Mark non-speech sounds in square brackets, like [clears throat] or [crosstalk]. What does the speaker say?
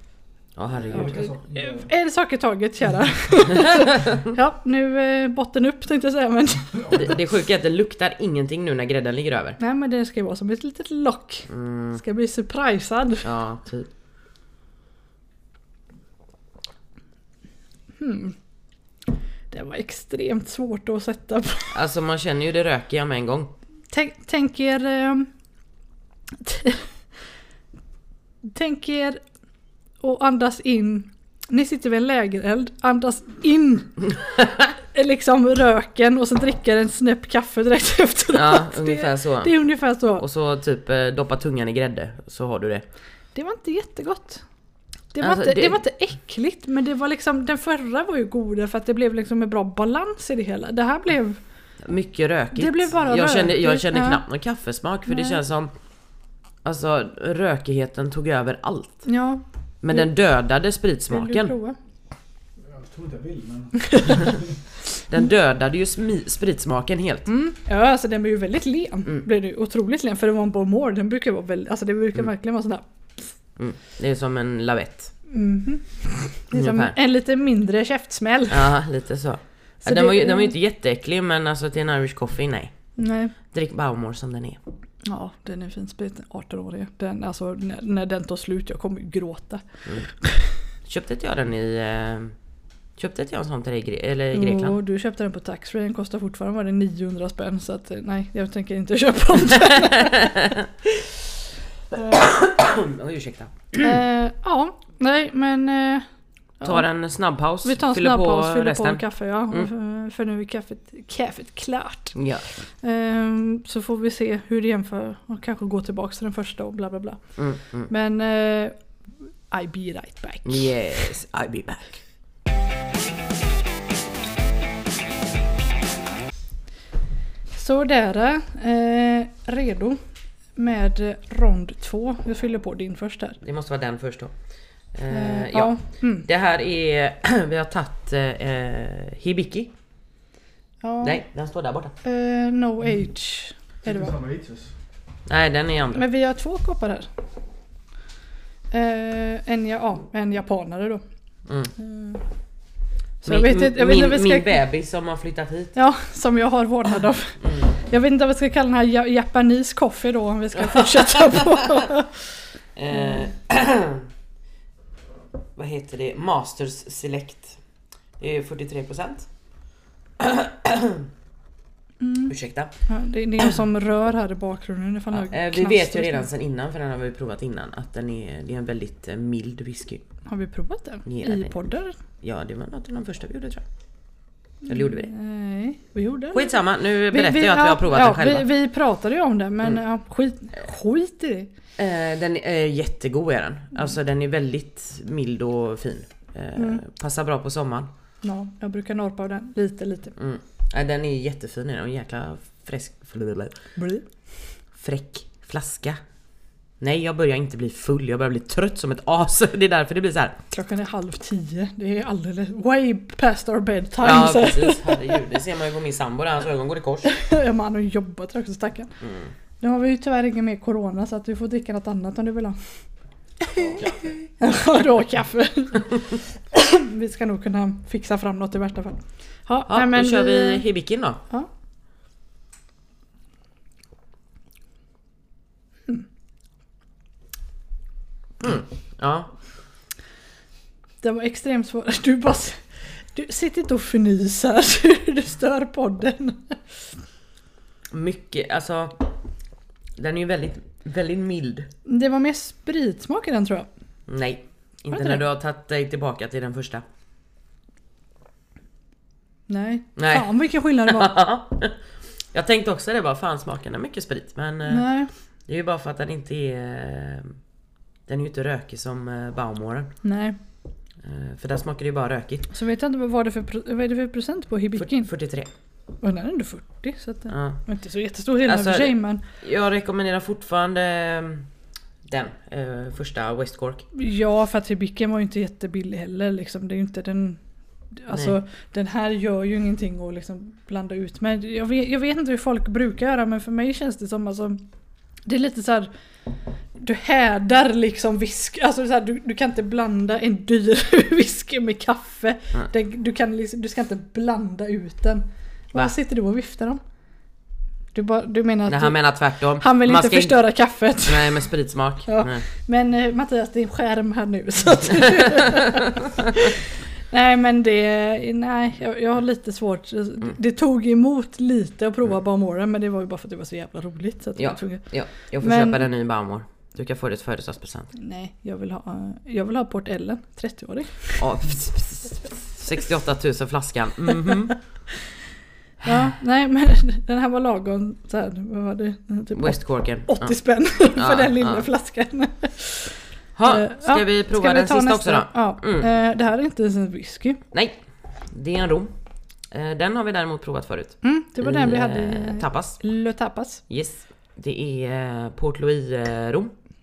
Ja herregud. Olika saker. En sak i taget [laughs] kära. ja, nu eh, botten upp tänkte jag säga men Det, det sjuka är att det luktar ingenting nu när grädden ligger över. Nej men det ska ju vara som ett litet lock. Mm. Ska bli surprisad. Ja, typ. Hmm. Det var extremt svårt att sätta på. Alltså man känner ju det rökiga med en gång. Tänk, tänk er... ehm, t- tänk er och andas in. Ni sitter vid en lägereld, andas [laughs] in liksom röken och sen dricker en snäpp kaffe direkt efteråt. Ja, [laughs] det, ungefär så. det är ungefär så. Och så typ eh, doppa tungan i grädde så har du det. Det var inte jättegott. Det var, Alltså, inte, det... det- var inte äckligt men det var liksom, den förra var ju godare för att det blev liksom en bra balans i det hela. Det här blev... Mycket rökigt. Det blev bara jag kände, jag rökigt, kände ja. knappt någon kaffesmak för Nej. det känns som Alltså rökigheten tog över allt. Ja, Men den dödade vill du spritsmaken. prova? Jag tror inte jag vill [laughs] men... Den dödade ju smi- spritsmaken helt. Ja, alltså den blev ju väldigt len. Blev det ju otroligt len för det var en Bormore. Den brukar vara väldigt, alltså det brukar verkligen vara sån där... Mm. Det är som en lavett. Mhm. Det är som Ungefär. en lite mindre käftsmäll. Ja, lite så. Så Ja, den, det- var ju, den var ju inte jätteäcklig men alltså till en Irish coffee, nej. Nej. Drick Baumor som den är. Ja, den är fin sprit. 18 år är den. Alltså när, när den tar slut, jag kommer ju gråta. Köpte inte jag den i... Eh, köpte inte jag en sån till dig i Gre- eller i Grekland? Jo, du köpte den på taxfree. Den kostar fortfarande var det 900 spänn. Så att, eh, nej, jag tänker inte [laughs] köpa om den. [coughs] Oj, ursäkta. eh, ja, nej men... Eh, Mm. Ta ja. en snabb paus. Vi tar en fyller snabb på paus, fyller på resten. Mm. en kaffe ja. För- För nu är kaffet, kaffet klart. Ja. Ehm, så får vi se hur det jämför och kanske gå tillbaka till den första och bla bla bla. Mm, mm. Men eh, I be right back. Yes, I'll be back. Så där, eh, redo med eh, rond två. Jag fyller på din först här. Det måste vara den först då. Eh, Eh, ja. Mm. Det här är... [clears throat] vi har tagit eh, Hibiki. ja. Nej, den står där borta. Eh, no age. [laughs] Är det va? Nej, den är andra. Men vi har två koppar här. Eh, en, ja, ja, en japanare då. Mm. Eh, Så jag vet inte, jag vet inte min, om vi min ska... bebis som har flyttat hit. Mm. Ja, som jag har vårdnad av. Jag vet inte vad vi ska kalla den här ja- Japanese coffee då om vi ska fortsätta [laughs] på. Eh, [clears throat] vad heter det? Masters Select. Det är 43%. Ursäkta. Ja, det, det är någon som rör här i bakgrunden ifall Mm. Ja, det eh, vi knastrar. vet ju redan sedan innan, för den har vi provat innan, att den är, det är en väldigt eh, mild whisky. Har vi provat den? Ja, I det- podden? Ja, det var något Mm. av de första vi gjorde tror jag. Eller gjorde vi det? Nej, vi gjorde det. Skitsamma, nu berättar Mm. Vi- vi- jag att vi ja, har provat ja, den själva. Mm. Vi, vi pratade ju om den men ja, skit, skit i det. Eh, den är jättegod är Mm. den. Alltså den är väldigt mild och fin. Eh, Mm. Passar bra på sommaren. Ja, jag brukar norpa av den lite lite. Mm. Eh, den är jättefin är den. Och en jäkla fräsk... Fräck flaska. Nej jag börjar inte bli full, jag börjar bli trött som ett as. [laughs] Det är därför det blir så här. Klockan är halv tio. Det är alldeles way past our bedtime. Ja så [laughs] precis, herregud. Det ser man ju på min sambo där, hans ögon går i kors. är man och jobbat också stackaren. Mm. Nu har vi ju tyvärr ingen mer corona så att du får dricka något annat om du vill ha. Rå [laughs] kaffe. vi ska nog kunna fixa fram något i värsta fall. Ha, Ja, nej, men då kör vi hibikin då. Ja. Mm, Ja, Den var extremt svår. Du bara... Du, sitt inte och fnys här. [laughs] Du stör podden. mycket, alltså Den är ju väldigt, väldigt mild Det var mer spritsmak i den tror jag. Nej, Var inte det när det? du har tagit dig tillbaka till den första Nej. Nej. Fan vilken skillnad det var. [laughs] Jag tänkte också det bara, fan smaken är mycket sprit men eh, nej. Det är ju bara för att den inte är eh, Den är ju inte rökig som eh, Baumoren Nej. Eh, För där smakar det ju bara rökigt Så vet jag inte vad var det för, pro- vad är det för procent på hibikin? 43 Och den är ändå 40 så att det ja. var inte så jättestor skillnad Alltså, för sig men Jag rekommenderar fortfarande eh, Den eh, första West Cork Ja för att hibikin var ju inte jättebillig heller liksom. Det är ju inte den Alltså den här gör ju ingenting att liksom blanda ut med. Jag vet, jag vet inte hur folk brukar göra men för mig känns det som alltså Det är lite så här. Du härdar liksom whisky, alltså så här, du, du kan inte blanda en dyr [laughs] whisky med kaffe. Nej. Det, du, kan liksom, du ska inte blanda ut den. Vad sitter du och viftar om? Du, bara, du menar att Nej han du, menar tvärtom han vill Man inte ska inte- förstöra kaffet? Nej med spritsmak Ja. Nej. Men eh, Mattias, det är en skärm här nu så [laughs] att... Nej men det, nej jag, jag har lite svårt. Det, Mm. det tog emot lite att prova mm. Barmoren men det var ju bara för att det var så jävla roligt. Så att Ja. jag tog, Ja, jag får Men- köpa den i Baumor. Du kan få det till födelsedagspresent. nej, jag vill ha, eh, jag vill ha Port Ellen, 30-årig. Ja, [laughs] 68 000 flaskan. Mhm. Ja, nej men [laughs] den här var lagom så här, vad var det? [laughs] Typ Westcorken. 80 Ja. spänn [laughs] för Ja, den lilla ja. flaskan. Ha, Eh, ska ja, vi prova Ska vi den ta sista nästa? också då? Ja, Mm. eh, det här är inte ens en whisky. Nej, det är en rom. Eh, Den har vi däremot provat förut. Mm, det var den vi I, hade eh, i Tapas. Le Tapas. Yes. Det är eh, Port Louis eh, rom.